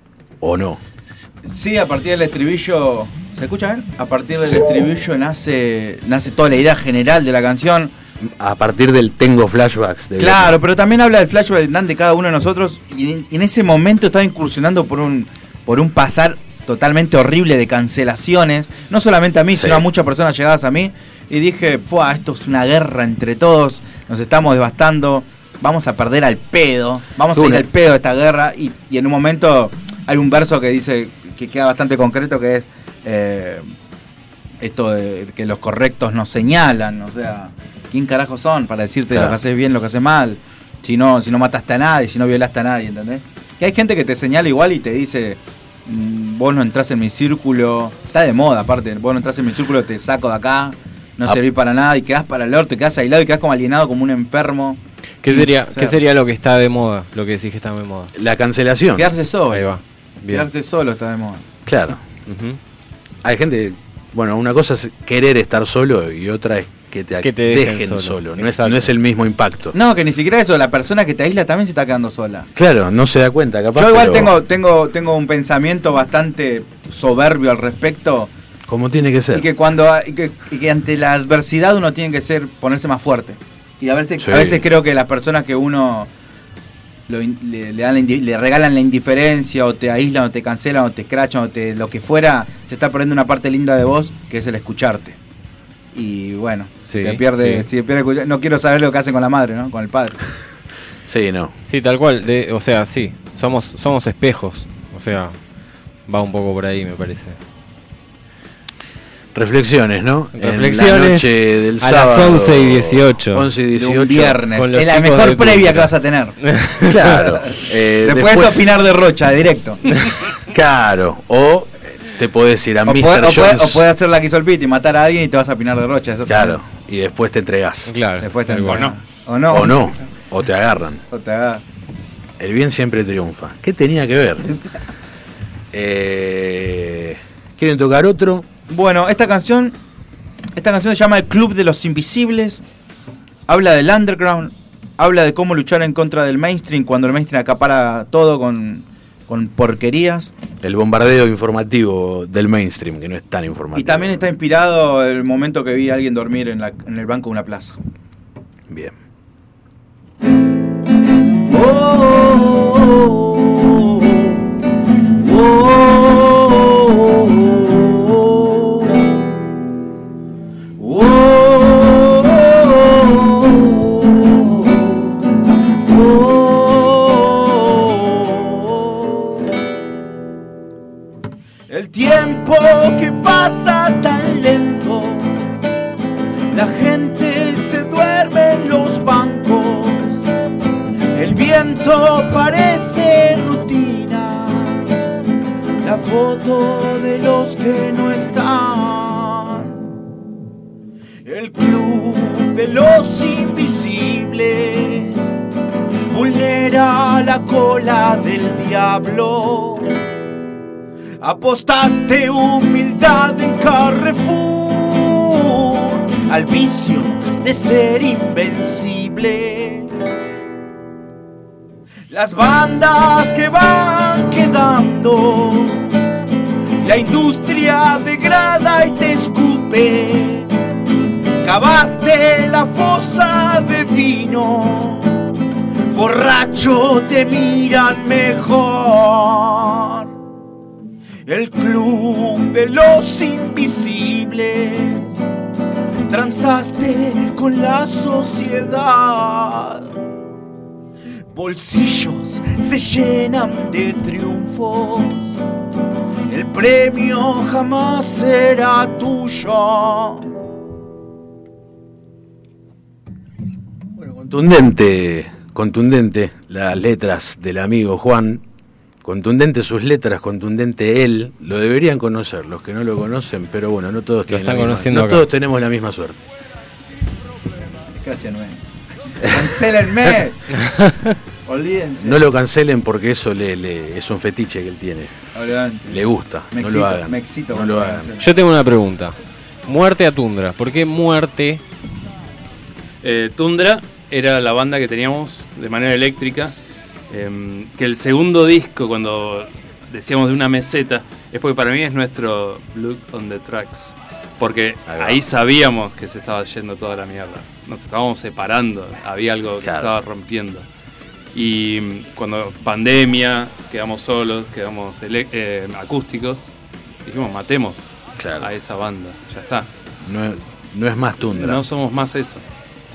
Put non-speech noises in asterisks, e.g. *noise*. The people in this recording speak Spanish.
¿O no? Sí, a partir del estribillo. ¿Se escucha bien? A partir del estribillo nace, nace toda la idea general de la canción. A partir del tengo flashbacks. de Claro, pero también habla del flashback de cada uno de nosotros. Y en, y en ese momento estaba incursionando por un, por un pasar totalmente horrible de cancelaciones. No solamente a mí, Sí. sino a muchas personas llegadas a mí. Y dije, "Fua, esto es una guerra entre todos. Nos estamos devastando. Vamos a perder al pedo. Vamos a ir al pedo de esta guerra. Y, y en un momento hay un verso que dice, que queda bastante concreto, que es... eh, esto de que los correctos nos señalan, o sea, ¿quién carajo son para decirte lo que haces bien, lo que haces mal? Si no, si no mataste a nadie, si no violaste a nadie, ¿entendés? Que hay gente que te señala igual y te dice, vos no entras en mi círculo, está de moda aparte, vos no entras en mi círculo, te saco de acá, no Ah. servís para nada y quedás para el orto, te quedás aislado y quedás como alienado como un enfermo. ¿Qué sería, ser. ¿Qué sería lo que está de moda? Lo que decís que está de moda. La cancelación. Quedarse solo. Ahí va. Bien. Quedarse solo está de moda. Claro. Hay gente. Bueno, una cosa es querer estar solo y otra es que te, Que te dejen, dejen solo. solo. No, es, Exacto. no es el mismo impacto. No, que ni siquiera eso, la persona que te aísla también se está quedando sola. Claro, no se da cuenta, capaz. Yo igual pero tengo, tengo, tengo un pensamiento bastante soberbio al respecto. Como tiene que ser. Y que cuando y que, y que ante la adversidad uno tiene que ser ponerse más fuerte. Y a veces, Sí. a veces creo que las personas que uno lo le, le dan la indi- le regalan la indiferencia o te aíslan o te cancelan o te escrachan o te lo que fuera, se está perdiendo una parte linda de vos que es el escucharte. Y bueno, Sí, si te pierde, sí. si te pierde escuchar- no quiero saber lo que hacen con la madre, ¿no? Con el padre. *laughs* Sí, no. Sí, tal cual. De, o sea, sí. Somos, somos espejos. O sea, va un poco por ahí, me parece. Reflexiones, ¿no? En Reflexiones la noche del a las sábado. 11 y 18. 11 y De 18. un viernes. Es la mejor previa que vas a tener. *laughs* Claro. *laughs* Eh, después, de opinar de Rocha, directo. Claro. O te podés ir a O Mr. puede, o, puede, Jones. o puede hacer la que hizo el matar a alguien y te vas a opinar de Rocha. Eso Claro. también. Y después te entregás. Claro. Después te cual. entregan. O no. O no. O te agarran. O te haga- El bien siempre triunfa. ¿Qué tenía que ver? *laughs* Eh, ¿Quieren tocar otro? Bueno, esta canción. Esta canción se llama El Club de los Invisibles. Habla del underground. Habla de cómo luchar en contra del mainstream cuando el mainstream acapara todo con, con porquerías. El bombardeo informativo del mainstream, que no es tan informativo. Y también está inspirado el momento que vi a alguien dormir en, la- en el banco de una plaza. Bien. El parece rutina, la foto de los que no están, el club de los invisibles vulnera la cola del diablo. Apostaste humildad en Carrefour al vicio de ser invencible. Las bandas que van quedando, la industria degrada y te escupe. Cavaste la fosa de vino, borracho te miran mejor. El club de los invisibles, transaste con la sociedad. Bolsillos se llenan de triunfos, el premio jamás será tuyo. Contundente, contundente las letras del amigo Juan, contundente sus letras, contundente él, lo deberían conocer los que no lo conocen, pero bueno, no todos, tienen la están misma- no todos tenemos la misma suerte. ¡Cancélenme! *laughs* Olvídense. No lo cancelen porque eso le, le- es un fetiche que él tiene. Le gusta, Me no excito, lo hagan. me excito no lo hagan. Yo tengo una pregunta. Muerte a Tundra. ¿Por qué muerte? Eh, Tundra era la banda que teníamos de manera eléctrica. em, que el segundo disco, cuando decíamos de una meseta, es porque para mí es nuestro Blood on the Tracks. Porque Ahí sabíamos que se estaba yendo toda la mierda. Nos estábamos separando, había algo que Claro. se estaba rompiendo. Y mm, cuando pandemia, quedamos solos, quedamos eh, acústicos, dijimos, matemos Claro. a esa banda, ya está. No, no es más tundra. No somos más eso.